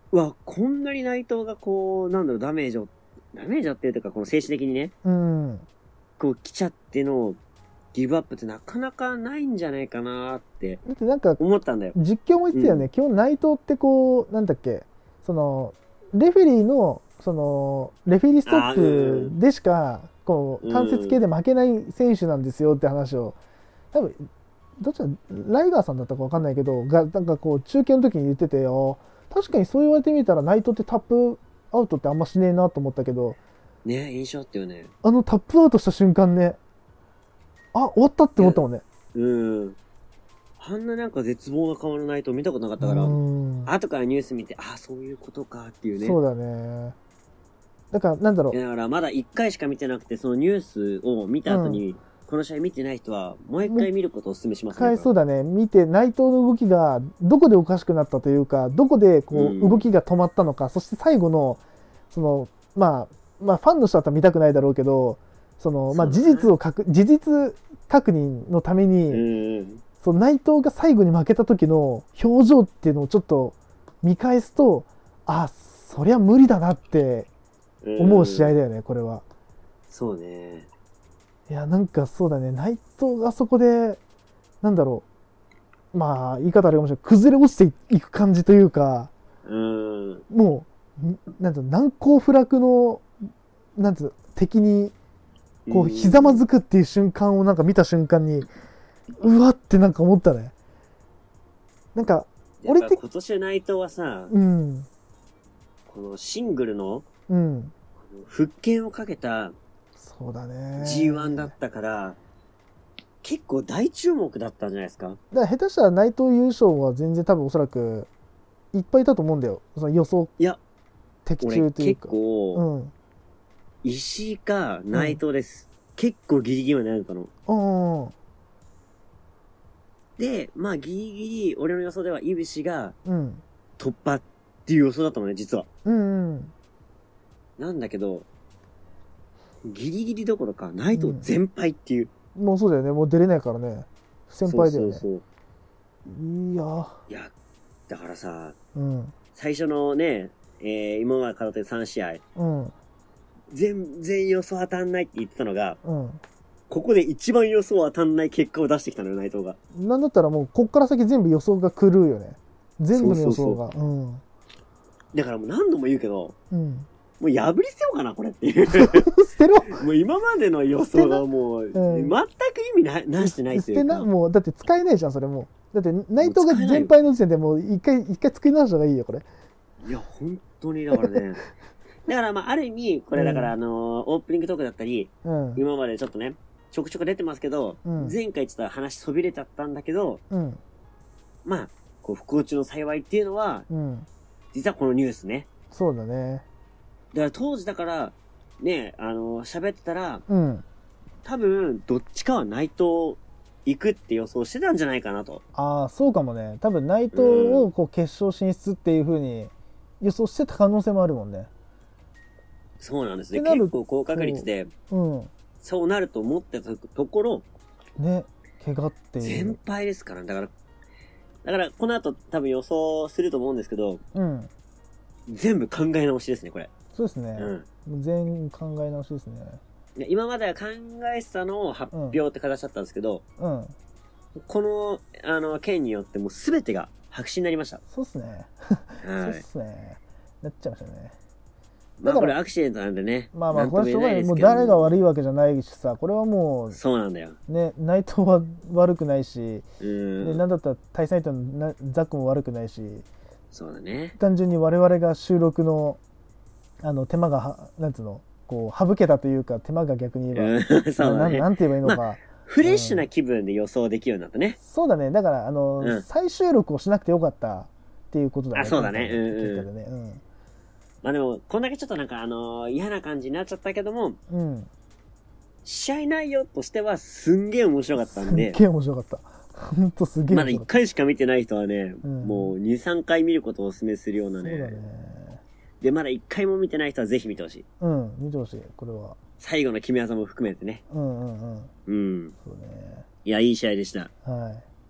うわ、こんなに内藤がこう、なんだろう、ダメージを、ダメージをっていうとか、この精神的にね、うん。こう来ちゃっての、ギブアップってなかなかないんじゃないかなってだってなんか、思ったんだよ。実況も言ってたよね、う基本内藤ってこうなんだっけそのレフェリーのそのレフェリーストッあーうプんでしかこううん関節系で負けない選手なんですよって話を多分どっちだライガーさんだったか分かんないけどがなんかこう中継の時に言っててよ確かにそう言われてみたら内藤ってタップアウトってあんましねえなと思ったけどね、印象あったよね。あのタップアウトした瞬間ねあ終わったって思ったもんね。うん。あんななんか絶望な顔の内藤見たことなかったから、うん後からニュース見て、ああ、そういうことかっていうね。そうだね。だからなんだろういやだからまだ1回しか見てなくて、そのニュースを見た後に、この試合見てない人は、もう1回見ることをお勧めしま一す回そうだ。だね見て内藤の動きがどこでおかしくなったというかどこでこうんう動きが止まったのか、そして最後のその、まあ、まあファンの人だったら見たくないだろうけどその、まあ、そ事うだね実を確事実確認のために、うん。その内藤が最後に負けた時の表情っていうのをちょっと見返すとあそりゃ無理だなって思う試合んだよね、これは。そうね。いやなんかそうだね内藤がそこでなんだろうまあ言い方あれかもしれない崩れ落ちていく感じというかうん。もうんなんていうの難攻不落のなんていうの敵にこうひざまずくっていう瞬間をなんか見た瞬間にうわってなんか思ったねなんか俺俺っってて今年の内藤はさ、うんこのシングルのうん復権をかけたそうだね G1 だったから、結構大注目だったんじゃないですか。だから下手したら内藤優勝は全然多分おそらくいっぱいいたと思うんだよその予想いや、的俺中という結かう構、ん石井か内藤です。結構ギリギリまで悩んだの。うんうんで、まあギリギリ、俺の予想では、イブシがうん突破っていう予想だったのね、実は。うんうんなんだけど、ギリギリどころか、内藤全敗っていう。もうそうだよねもう出れないからね不先輩だよねそうそうそう。いやいや、だからさ、うん最初のね、えー、今まで空手3試合、うん全然予想当たんないって言ってたのが、うんここで一番予想当たんない結果を出してきたのよ、内藤が。なんだったらもうこっから先全部予想が狂うよね全部の予想がうんだからもう何度も言うけど、うんもう破り捨てようかな、これっ ていう。捨てろもう今までの予想がもう、うん全く意味ななしてない捨といてうなか。もうだって使えないじゃんそれもうだって内藤がもう使えない全敗の時点でもう一回一回作り直した方がいいよこれいや、本当にだからね。 だからまあ、ある意味、これだからあのーオープニングトークだったり、うん今までちょっとね、ちょくちょく出てますけど、うん前回ちょっと話飛びれちゃったんだけど、うんまあ、こう、不幸中の幸いっていうのは、うん実はこのニュースね。そうだねだから当時だから、ね、あの、喋ってたら、うん多分、どっちかは内藤行くって予想してたんじゃないかなと。ああそうかもね多分内藤をこう決勝進出っていうふうに予想してた可能性もあるもんねそうなんですね。ってなる結構高確率で、うんそうなると思ってたところ、ね怪我ってい先う輩ですから、だから、だから、この後多分予想すると思うんですけど、うん全部考え直しですね、これ。そうですねう、ん。全員考え直しですねで今までは考えてたのを発表って形だったんですけど、うんこの、あの、件によってもう全てが白紙になりました。そうっすねそうはっい。すねなっちゃいましたねまだあからこれアクシデントなんでね。まあまあなんことれしょもうが言えないですもうけど誰が悪いわけじゃないしさこれはもそうなんだよ。うね内藤は悪くないし、うね、ーん。なんだったら対戦相手のなザックも悪くないしそうだね。単純に我々が収録のあの手間がはなんつうのこう省けたというか手間が逆に言えば、うん そうだなね。なんて言えばいいのか、 フレッシュな気分で予想できるようになったね。そうだねだからあの、うん再収録をしなくてよかったっていうことだねあそうだね今回のうんうん結果でねうんまあでも、こんだけちょっとなんかあのー嫌な感じになっちゃったけども、うん、試合内容としてはすんげえ面白かったすんっで、げえ面白かった 本当すっげえま面だ白か1っ回しか見てない人はね、うんもう2、3回見ることをお勧めするようた、なそうだね。ねで、まだ1回も見てない人はぜひ見てほしい。うん見てほしいこれは最後の決め技も含めてね。うんうんうんうん。そうねいや、いい試合でした。はい